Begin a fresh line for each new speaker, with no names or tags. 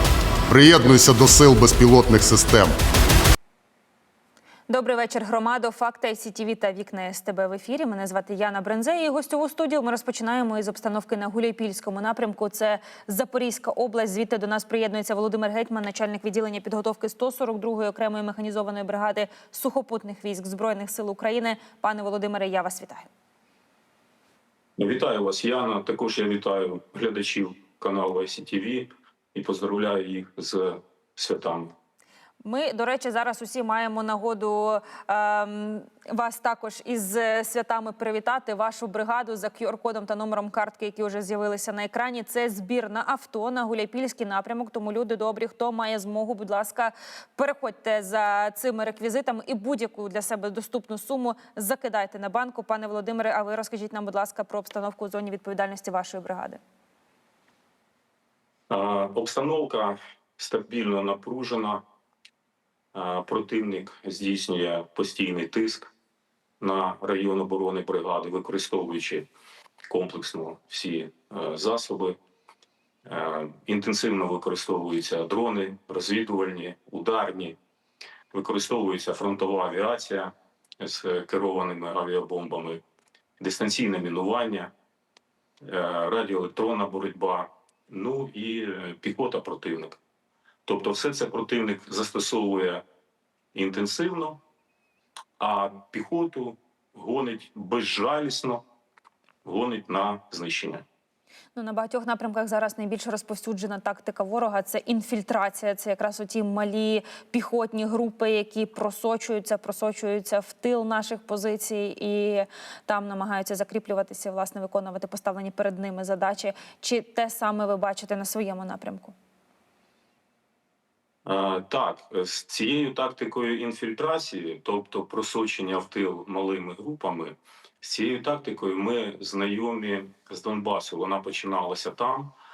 Приєднуйся до сил безпілотних систем.
Добрий вечір, громадо. Факти СІТІВІ та вікна СТБ в ефірі. Мене звати Яна Брензе. І гостьову студію ми розпочинаємо із обстановки на Гуляйпільському напрямку. Це Запорізька область. Звідти до нас приєднується Володимир Гетьман, начальник відділення підготовки 142-ї окремої механізованої бригади сухопутних військ збройних сил України. Пане Володимире, я вас вітаю.
Вітаю вас, Яна. Також я вітаю глядачів каналу ICTV і поздравляю їх з святами.
Ми, до речі, зараз усі маємо нагоду ем, вас також із е, святами привітати. Вашу бригаду за QR-кодом та номером картки, які вже з'явилися на екрані. Це збір на авто на Гуляйпільський напрямок. Тому люди добрі, хто має змогу, будь ласка, переходьте за цими реквізитами і будь-яку для себе доступну суму закидайте на банку. Пане Володимире, а ви розкажіть нам, будь ласка, про обстановку у зоні відповідальності вашої бригади.
Е, Обстановка стабільно напружена. Противник здійснює постійний тиск на район оборони бригади, використовуючи комплексно всі е, засоби. Е, Інтенсивно використовуються дрони, розвідувальні, ударні, використовується фронтова авіація з керованими авіабомбами, дистанційне мінування, е, радіоелектронна боротьба, ну і піхота противника. Тобто, все це противник застосовує інтенсивно, а піхоту гонить безжалісно, гонить на знищення.
Ну на багатьох напрямках зараз найбільш розповсюджена тактика ворога це інфільтрація. Це якраз оті малі піхотні групи, які просочуються, просочуються в тил наших позицій, і там намагаються закріплюватися, власне, виконувати поставлені перед ними задачі. Чи те саме ви бачите на своєму напрямку?
Так, з цією тактикою інфільтрації, тобто просочення в тил малими групами, з цією тактикою ми знайомі з Донбасу. Вона починалася там,